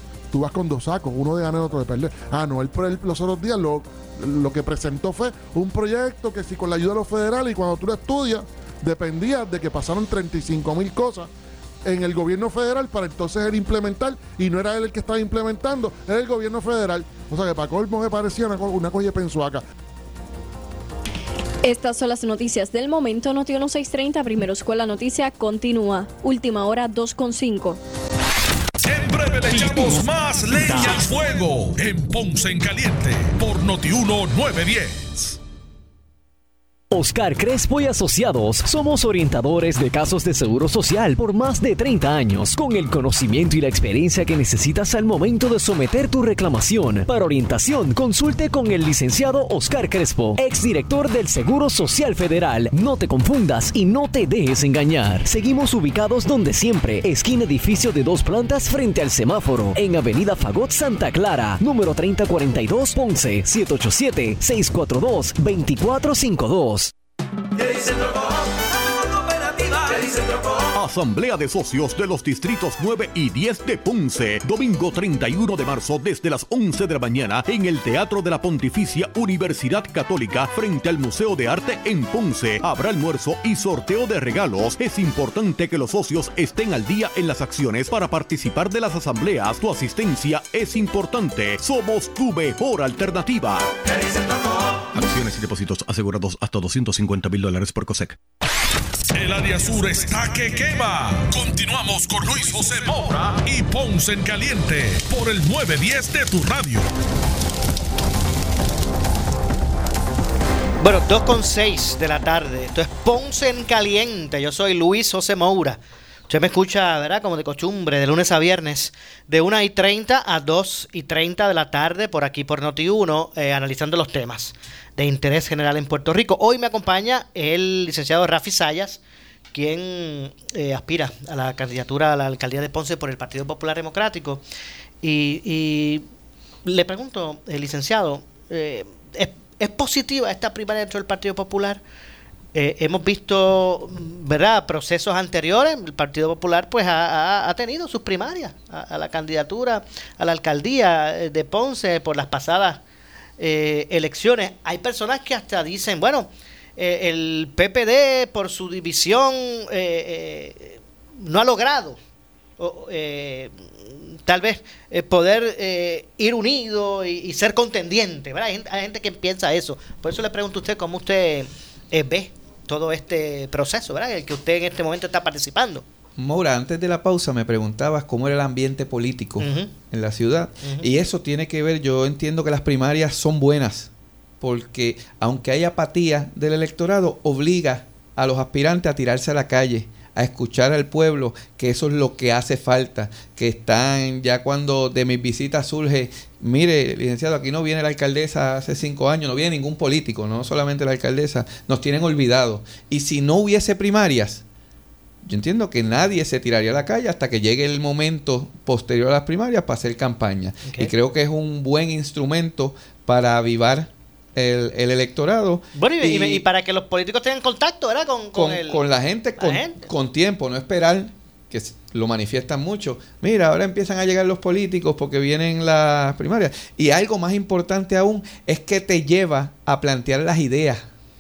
tú vas con dos sacos, uno de ganar, otro de perder. Ah, no, él, él los otros días lo, lo que presentó fue un proyecto que si con la ayuda de los federales y cuando tú lo estudias, dependía de que pasaron 35 mil cosas en el gobierno federal para entonces él implementar y no era él el que estaba implementando, era el gobierno federal. O sea que para colmo me parecía una, una cosa acá. Estas son las noticias del momento. Noti 1630, primero escuela noticia, continúa. Última hora 2.5. En breve le echamos más leña al fuego en Ponce en Caliente por Notiuno 910. Oscar Crespo y Asociados somos orientadores de casos de seguro social por más de 30 años, con el conocimiento y la experiencia que necesitas al momento de someter tu reclamación. Para orientación, consulte con el licenciado Oscar Crespo, exdirector del Seguro Social Federal. No te confundas y no te dejes engañar. Seguimos ubicados donde siempre, esquina edificio de dos plantas frente al semáforo, en Avenida Fagot Santa Clara, número 3042 Ponce, 787-642-2452. Asamblea de Socios de los Distritos 9 y 10 de Ponce, domingo 31 de marzo desde las 11 de la mañana en el Teatro de la Pontificia Universidad Católica frente al Museo de Arte en Ponce. Habrá almuerzo y sorteo de regalos. Es importante que los socios estén al día en las acciones para participar de las asambleas. Tu asistencia es importante. Somos tu mejor alternativa. Acciones y depósitos asegurados hasta 250 mil dólares por COSEC. El área sur está que quema. Continuamos con Luis José Moura y Ponce en Caliente por el 910 de tu radio. Bueno, 2.6 de la tarde. Esto es Ponce en Caliente. Yo soy Luis José Moura. Usted me escucha, ¿verdad? Como de costumbre, de lunes a viernes, de 1 y 30 a 2 y 30 de la tarde, por aquí por Noti1, eh, analizando los temas de interés general en Puerto Rico. Hoy me acompaña el licenciado Rafi Sayas, quien eh, aspira a la candidatura a la alcaldía de Ponce por el Partido Popular Democrático. Y, le pregunto, el licenciado, eh, ¿es, ¿es positiva esta primaria dentro del Partido Popular? Eh, hemos visto, ¿verdad?, procesos anteriores. El Partido Popular, pues, ha, ha- ha tenido sus primarias a, la candidatura a la alcaldía eh, de Ponce por las pasadas eh, elecciones. Hay personas que hasta dicen, bueno, eh, el PPD por su división eh, eh, no ha logrado o, tal vez poder eh, ir unido y, ser contendiente. ¿verdad? Hay, gente, hay gente que piensa eso. Por eso le pregunto a usted cómo usted ve todo este proceso, ¿verdad? El que usted en este momento está participando. Maura, antes de la pausa me preguntabas cómo era el ambiente político en la ciudad. Y eso tiene que ver, yo entiendo que las primarias son buenas, porque aunque hay apatía del electorado, obliga a los aspirantes a tirarse a la calle, a escuchar al pueblo, que eso es lo que hace falta, que están ya cuando de mis visitas surge, mire, licenciado, aquí no viene la alcaldesa hace cinco años, no viene ningún político, no solamente la alcaldesa, nos tienen olvidados. Y si no hubiese primarias, yo entiendo que nadie se tiraría a la calle hasta que llegue el momento posterior a las primarias para hacer campaña. Y creo que es un buen instrumento para avivar el, el electorado. Bueno, y, y- Y- y para que los políticos tengan contacto, ¿verdad? Con, con con, el- con la gente la con, gente. con tiempo, no esperar que lo manifiestan mucho. Mira, ahora empiezan a llegar los políticos porque vienen las primarias. Y algo más importante aún es que te lleva a plantear las ideas